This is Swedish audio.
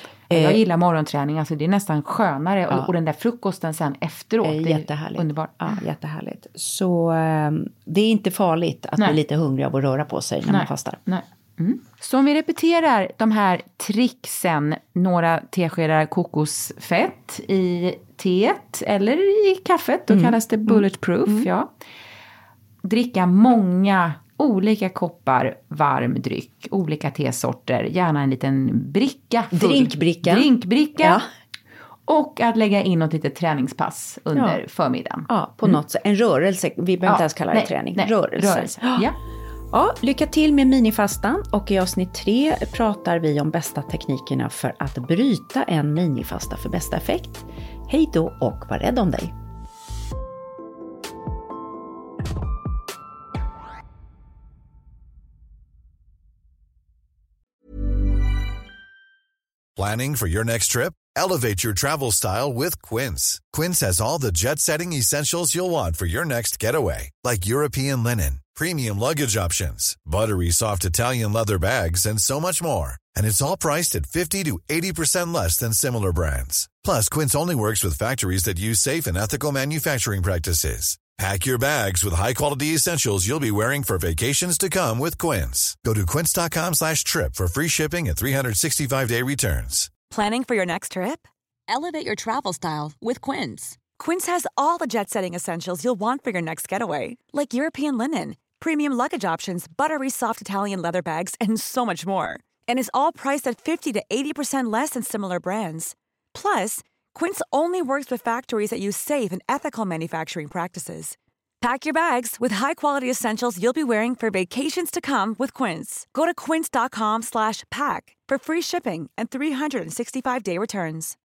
Jag Eh, gillar morgonträning, alltså det är nästan skönare. Ja. Och, den där frukosten sen efteråt. Eh, det är jättehärligt. Underbart. Ja, jättehärligt. Så eh, det är inte farligt att Nej. bli lite hungrig av att röra på sig när man fastar. Nej. Mm. Så om vi repeterar de här tricksen, några teskedar kokosfett i teet eller i kaffet, då Mm. kallas det bulletproof. Ja. Dricka många olika koppar varm dryck, olika tesorter, gärna en liten bricka. full. Drinkbricka. Drinkbricka. Ja. Och att lägga in något litet träningspass under Ja. förmiddagen. Ja, på något sätt. En rörelse. Vi behöver inte ens kalla det nej, träning. nej, rörelse. rörelse. Ja. Ja, lycka till med minifastan och i avsnitt tre pratar vi om bästa teknikerna för att bryta en minifasta för bästa effekt. Hej då och var rädd om dig! Planning for your next trip? Elevate your travel style with Quince. Quince has all the jet setting essentials you'll want for your next getaway, like European linen, premium luggage options, buttery soft Italian leather bags, and so much more. And it's all priced at 50 to 80% less than similar brands. Plus, Quince only works with factories that use safe and ethical manufacturing practices. Pack your bags with high-quality essentials you'll be wearing for vacations to come with Quince. Go to quince.com slash trip for free shipping and 365-day returns. Planning for your next trip? Elevate your travel style with Quince. Quince has all the jet setting essentials you'll want for your next getaway, like European linen, premium luggage options, buttery soft Italian leather bags, and so much more. And is all priced at 50 to 80% less than similar brands. Plus, Quince only works with factories that use safe and ethical manufacturing practices. Pack your bags with high-quality essentials you'll be wearing for vacations to come with Quince. Go to quince.com slash pack for free shipping and 365-day returns.